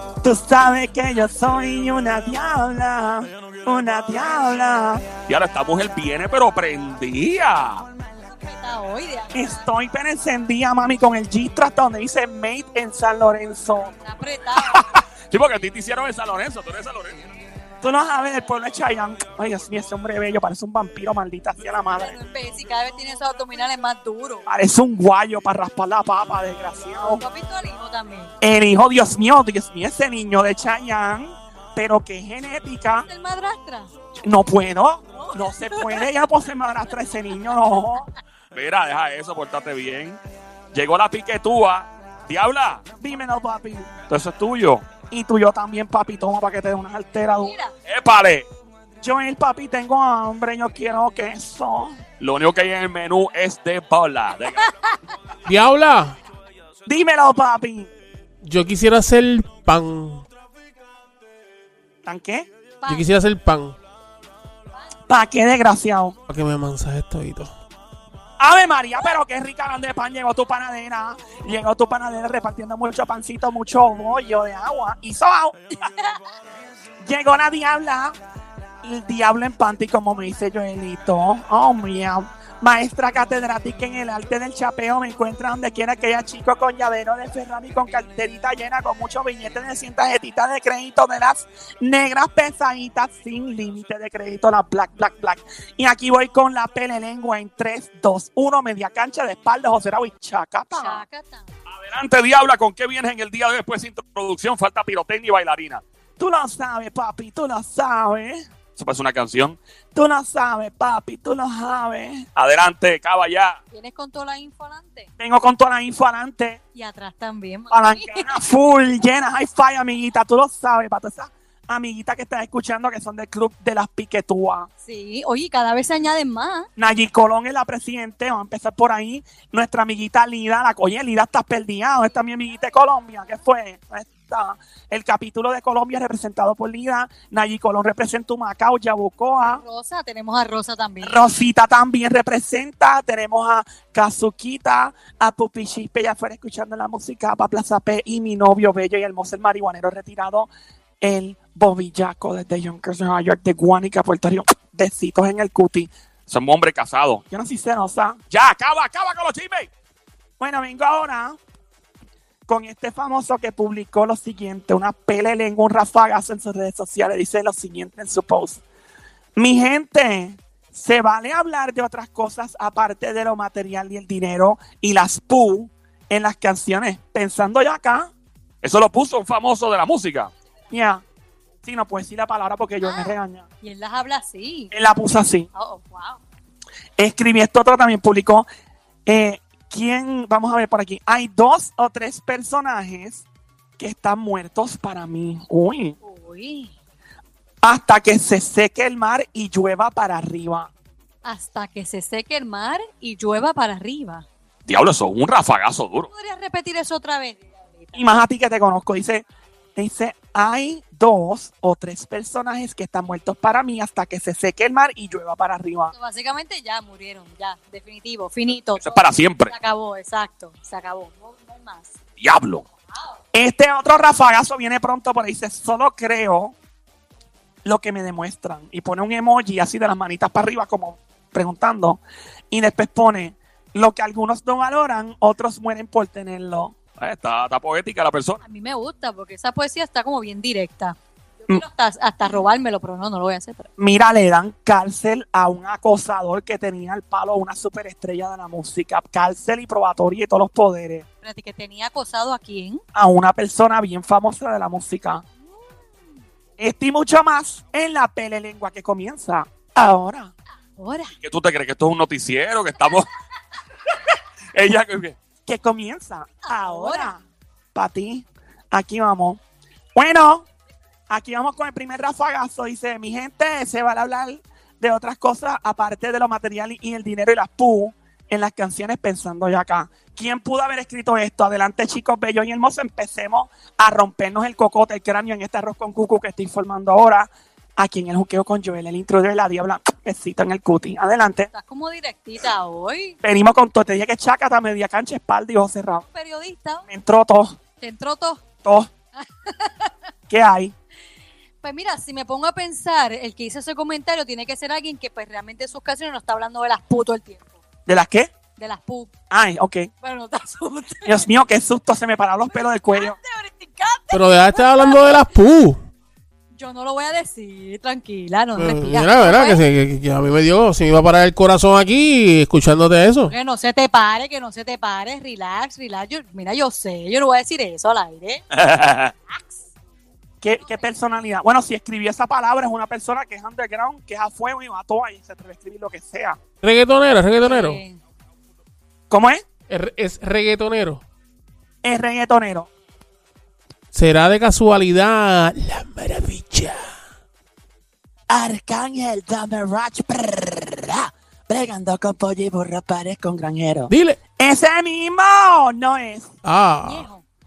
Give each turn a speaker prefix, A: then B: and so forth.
A: Tú sabes que yo soy una diabla, una diabla.
B: Y ahora esta mujer viene, pero prendía.
C: Está hoy, diabla.
A: Estoy pero encendida, mami, con el G-Strat hasta donde dice Made en San Lorenzo.
C: Está apretada.
B: Sí, porque a ti te hicieron en San Lorenzo. Tú eres San Lorenzo.
A: Tú no sabes del pueblo de Chayanne. Ay, Dios mío, ese hombre bello parece un vampiro, maldita sea la madre.
C: Pero en vez, y cada vez tiene esos abdominales más duros.
A: Parece un guayo para raspar la papa, desgraciado.
C: ¿Tú has visto al hijo también?
A: El hijo, Dios mío, Dios mío, ese niño de Chayanne. Pero qué genética.
C: ¿Es el madrastra?
A: No puedo. No se puede. Ya puedo ser madrastra ese niño, no.
B: Mira, deja eso, pórtate bien. Llegó la piquetúa. Diabla,
A: Dímelo, papi.
B: todo eso es tuyo.
A: Y tú yo también, papi. Toma para que te dé unas alteraduras.
C: Mira,
B: ¡Épale!
A: Yo, el papi, tengo hambre. Yo quiero queso.
B: Lo único que hay en el menú es de bola. De-
D: Diabla,
A: Dímelo, papi.
D: yo quisiera hacer pan.
A: ¿Tan qué?
C: pan.
D: Yo quisiera hacer pan.
A: ¿Para qué, desgraciado?
D: Para que me mansajes todito.
A: Ave María, pero qué rica grande de pan llegó tu panadera. Llegó tu panadera repartiendo mucho pancito, mucho bollo de agua. Y sobao. llegó la diabla. El diablo en panty, como me dice Joelito. Oh, mía. Maestra catedrática en el arte del chapeo, me encuentra donde quiera que haya chico con llavero de Ferrari, con carterita llena, con muchos billetes de 100 tarjetitas de crédito de las negras pesaditas sin límite de crédito, las black, black, black. Y aquí voy con la pele lengua en 3, 2, 1, media cancha de espalda, José Raúl, chacata.
C: Chácata.
B: Adelante, Diabla, ¿con qué vienes en el día de hoy? Después de introducción, falta pirotecnia y bailarina.
A: Tú lo sabes, papi, tú lo sabes.
B: Eso parece una canción.
A: Tú no sabes, papi, tú no sabes.
B: Adelante, Cava, ya.
C: Vienes con toda la info adelante
A: Vengo con toda la info adelante.
C: y atrás también. mami.
A: Palancana full, llena, high five, amiguita. Tú lo sabes, para todas esas amiguitas que están escuchando que son del club de las piquetúas.
C: Sí, oye, y cada vez se añaden más.
A: Nayi Colón es la presidente, vamos a empezar por ahí. Nuestra amiguita Lida, la coña Lida está perdida. ¿Dónde está mi amiguita de Colombia? ¿Qué fue? ¿Dónde está? El capítulo de Colombia representado por Lida. Nayi Colón representa Macao, Yabucoa.
C: Rosa, tenemos a Rosa también.
A: Rosita también representa. Tenemos a Kazuquita, a Pupi Chispe, ya fuera escuchando la música, a Plaza P y mi novio bello y hermoso, el marihuanero retirado, el Bobillaco desde Yonkers, Nueva York, de Guanica, Puerto Rico. Besitos en el cuti.
B: Somos hombres casados.
A: Yo no soy celosa.
B: Ya, acaba, acaba con los chismes.
A: Bueno, vengo ahora con este famoso que publicó lo siguiente, una pelele en un rafagazo en sus redes sociales. Dice lo siguiente en su post. Mi gente, se vale hablar de otras cosas aparte de lo material y el dinero y las pu en las canciones. Pensando ya acá,
B: Eso lo puso un famoso de la música.
A: ya. Sí, no puedo decir la palabra porque yo me
C: Ah.
A: regaña.
C: Y él las habla así.
A: Él la puso así.
C: Oh, oh, wow.
A: escribí esto otro también publicó eh, quién vamos a ver por aquí hay dos o tres personajes que están muertos para mí uy
C: Uy,
A: hasta que se seque el mar y llueva para arriba
C: hasta que se seque el mar y llueva para arriba.
B: Diablo, eso es un rafagazo duro.
C: ¿Podrías repetir eso otra vez?
A: y más a ti que te conozco dice dice hay dos o tres personajes que están muertos para mí hasta que se seque el mar y llueva para arriba
C: Básicamente ya murieron, ya, definitivo, finito.
B: Eso es
C: todo.
B: para siempre.
C: Se acabó, exacto, se acabó. No, no hay más.
B: Diablo.
A: este otro rafagazo viene pronto por ahí dice solo creo lo que me demuestran. Y pone un emoji así de las manitas para arriba, como preguntando. Y después pone, lo que algunos no valoran, otros mueren por tenerlo.
B: Eh, Está, está poética la persona.
C: A mí me gusta porque esa poesía está como bien directa. Yo
D: Mm.
C: quiero hasta, hasta robármelo, pero no, no lo voy a hacer. pero-
A: Mira, le dan cárcel a un acosador que tenía al palo a una superestrella de la música. Cárcel y probatoria y todos los poderes.
C: Espérate, que tenía acosado a quién.
A: A una persona bien famosa de la música. Este y mucho más en la pele lengua que comienza ahora.
C: Ahora.
B: ¿Qué tú te crees que esto es un noticiero? Que estamos. Ella que.
A: que comienza ahora.
C: Ahora.
A: Para ti, aquí vamos. Bueno, aquí vamos con el primer rafagazo. Dice, mi gente, se va a hablar de otras cosas aparte de lo material y el dinero y las pu en las canciones pensando ya acá. ¿Quién pudo haber escrito esto? Adelante, chicos, bellos y hermosos. Empecemos a rompernos el cocote, el cráneo en este arroz con cucu que estoy formando ahora. Aquí en el juqueo con Joel, el intruder y la diabla. Besito en el cuti. Adelante.
C: Estás como directita hoy.
A: Venimos con todo. Te dije que chacata, media cancha, espalda y ojo cerrado.
C: Periodista,
A: Me entró todo.
C: te entró todo.
A: Todo. ¿Qué hay?
C: Pues mira, si me pongo a pensar, el que hizo ese comentario tiene que ser alguien que pues realmente en sus canciones no está hablando de las pu todo el tiempo.
A: ¿De las qué?
C: De las pu.
A: Ay, ok.
C: Pero no te asustes.
A: Dios mío, qué susto, se me pararon los pelos del cuello.
C: brincaste.
D: Pero deja de estar hablando de las pu.
C: Yo no lo voy a decir, tranquila, no
D: Pero,
C: respira.
D: Mira, mira, que,
C: Pues,
D: se- que- que a mí me dio, se me iba a parar el corazón aquí escuchándote eso.
C: que no se te pare, que no se te pare, relax, relax. Yo- mira, yo sé, yo no voy a decir eso al aire.
A: ¿Qué, qué personalidad? Bueno, si escribió esa palabra es una persona que es underground, que es a fuego y mató ahí, se atreve a escribir lo que sea.
D: Reggaetonero, es reggaetonero.
C: Eh,
A: ¿Cómo es?
D: Es, re- es reggaetonero.
A: Es reggaetonero.
D: Será de casualidad la maravilla.
A: Arcángel Damerach, bregando con pollo y burro, pares con granjero.
D: Dile.
A: ¡Ese mismo! No es.
D: Ah,
C: Ñejo,